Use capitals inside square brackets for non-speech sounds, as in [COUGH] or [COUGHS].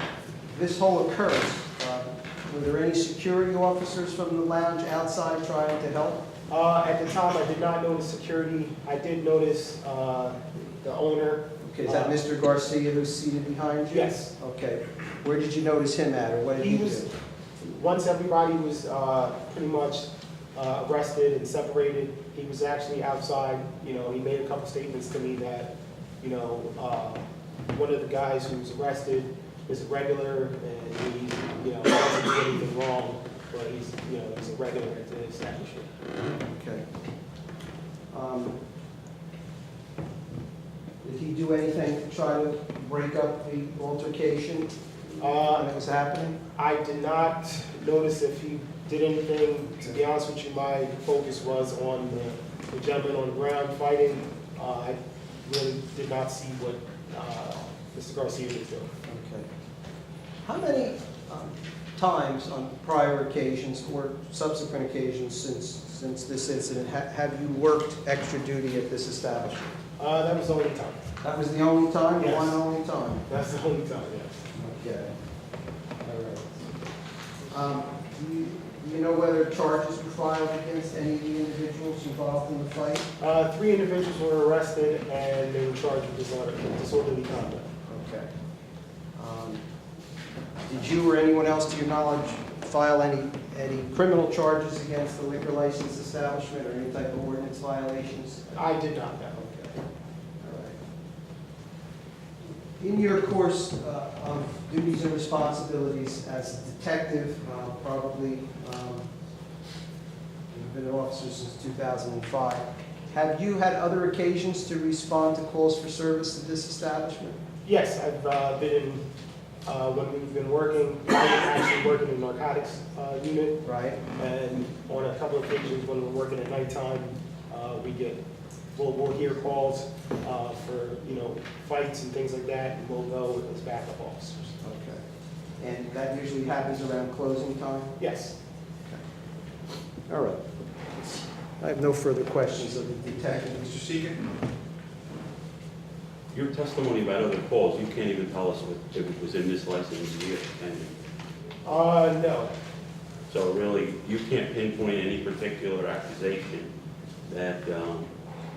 this whole occurrence, uh, were there any security officers from the lounge outside trying to help? Uh, At the time, I did not notice security. I did notice uh, the owner. Okay, is that Uh, Mr. Garcia who's seated behind you? Yes. Okay. Where did you notice him at, or what did He he was, do? once everybody was uh, pretty much uh, arrested and separated, he was actually outside, you know, he made a couple statements to me that, you know, uh, one of the guys who was arrested is a regular, and he, you know, doesn't do anything wrong, but he's, you know, he's a regular at the establishment. Okay. Um, Did he do anything to try to break up the altercation when Uh, it was happening? I did not notice if he did anything, to be honest with you, my focus was on the- the gentleman on the ground fighting. Uh, I really did not see what uh, Mr. Garcia was doing. Okay. How many um, times on prior occasions or subsequent occasions since, since this incident ha- have you worked extra duty at this establishment? Uh, That was the only time. That was the only time, the Yes. one and only time? That's the only time, yes. Okay. All right. Um, Do you- do you know whether charges were filed against any of the individuals involved in the fight? Uh, Three individuals were arrested and they were charged with disorder- disorderly conduct. Okay. Um, Did you or anyone else, to your knowledge, file any, any criminal charges against the liquor license establishment or any type of ordinance violations? I did not know. Okay, all right. In your course uh, of duties and responsibilities as a detective, uh, probably, um, you've been an officer since 2005, have you had other occasions to respond to calls for service at this establishment? Yes, I've uh, been, in, uh, when we've been working, [COUGHS] I was actually working in narcotics uh, unit. Right? And on a couple of occasions when we're working at nighttime, uh, we get, we'll, we'll hear calls, uh, for, you know, fights and things like that, and we'll go as backup officers. Okay. And that usually happens around closing time? Yes, All right. I have no further questions of the detective. Mr. Seeger? Your testimony about other calls, you can't even tell us what, if it was in this license year, and uh, no, so really, you can't pinpoint any particular accusation that um,